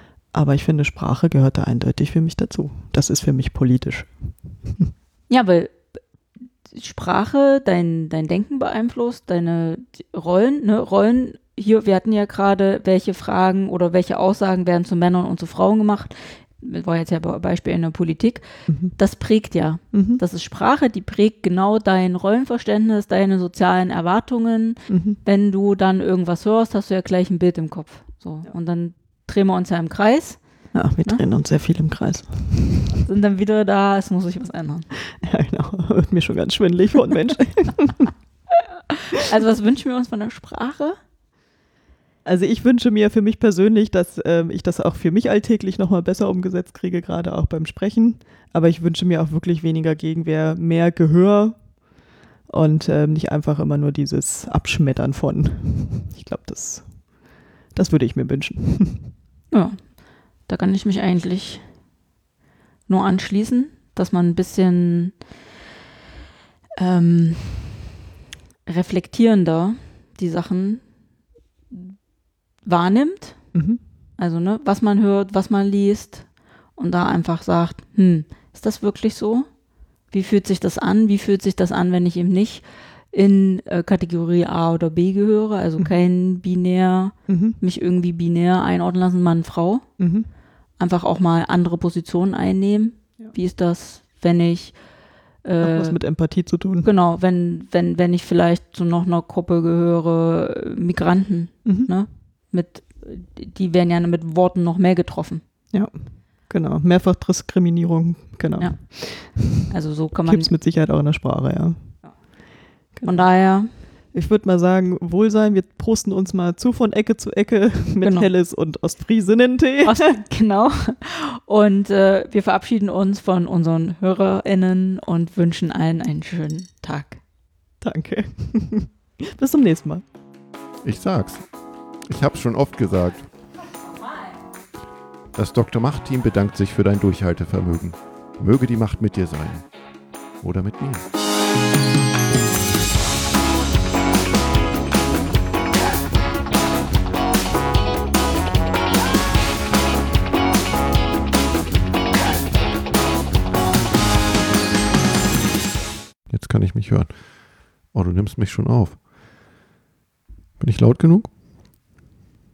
Aber ich finde, Sprache gehört da eindeutig für mich dazu. Das ist für mich politisch. Ja, weil Sprache dein, dein Denken beeinflusst, deine Rollen, ne, Rollen, hier, wir hatten ja gerade, welche Fragen oder welche Aussagen werden zu Männern und zu Frauen gemacht. Das war jetzt ja Be- Beispiel in der Politik. Mhm. Das prägt ja. Mhm. Das ist Sprache, die prägt genau dein Rollenverständnis, deine sozialen Erwartungen. Mhm. Wenn du dann irgendwas hörst, hast du ja gleich ein Bild im Kopf. So. Ja. Und dann drehen wir uns ja im Kreis, Ja, wir Ne? drehen uns sehr viel im Kreis. sind dann wieder da, es muss sich was ändern. Ja, genau. Wird mir schon ganz schwindelig von Mensch. Also was wünschen wir uns von der Sprache? Also ich wünsche mir für mich persönlich, dass ähm, ich das auch für mich alltäglich nochmal besser umgesetzt kriege, gerade auch beim Sprechen. Aber ich wünsche mir auch wirklich weniger Gegenwehr, mehr Gehör und ähm, nicht einfach immer nur dieses Abschmettern von. Ich glaube, das, das würde ich mir wünschen. Ja, da kann ich mich eigentlich nur anschließen, dass man ein bisschen ähm, reflektierender die Sachen wahrnimmt. Mhm. Also, ne, was man hört, was man liest und da einfach sagt, hm, ist das wirklich so? Wie fühlt sich das an? Wie fühlt sich das an, wenn ich eben nicht in äh, Kategorie A oder B gehöre, also Mhm. kein binär, Mhm. mich irgendwie binär einordnen lassen, Mann, Frau? Mhm. Einfach auch mal andere Positionen einnehmen. Ja. Wie ist das, wenn ich Hat äh, was mit Empathie zu tun. genau, wenn, wenn, wenn ich vielleicht zu noch einer Gruppe gehöre, äh, Migranten, Mhm. ne? Mit, die werden ja mit Worten noch mehr getroffen. Genau. Mehrfachdiskriminierung, genau. Ja. Also so kann man. Gibt es mit Sicherheit auch in der Sprache, ja. Von daher, Ich würde mal sagen, Wohlsein, wir prosten uns mal zu von Ecke zu Ecke mit Genau. Helles und Ostfriesinnen-Tee. Ost, genau. Und äh, wir verabschieden uns von unseren HörerInnen und wünschen allen einen schönen Tag. Danke. Bis zum nächsten Mal. Ich sag's. Ich hab's schon oft gesagt. Das Dr. Macht-Team bedankt sich für dein Durchhaltevermögen. Möge die Macht mit dir sein. Oder mit mir. Kann ich mich hören. Oh, du nimmst mich schon auf. Bin ich laut genug?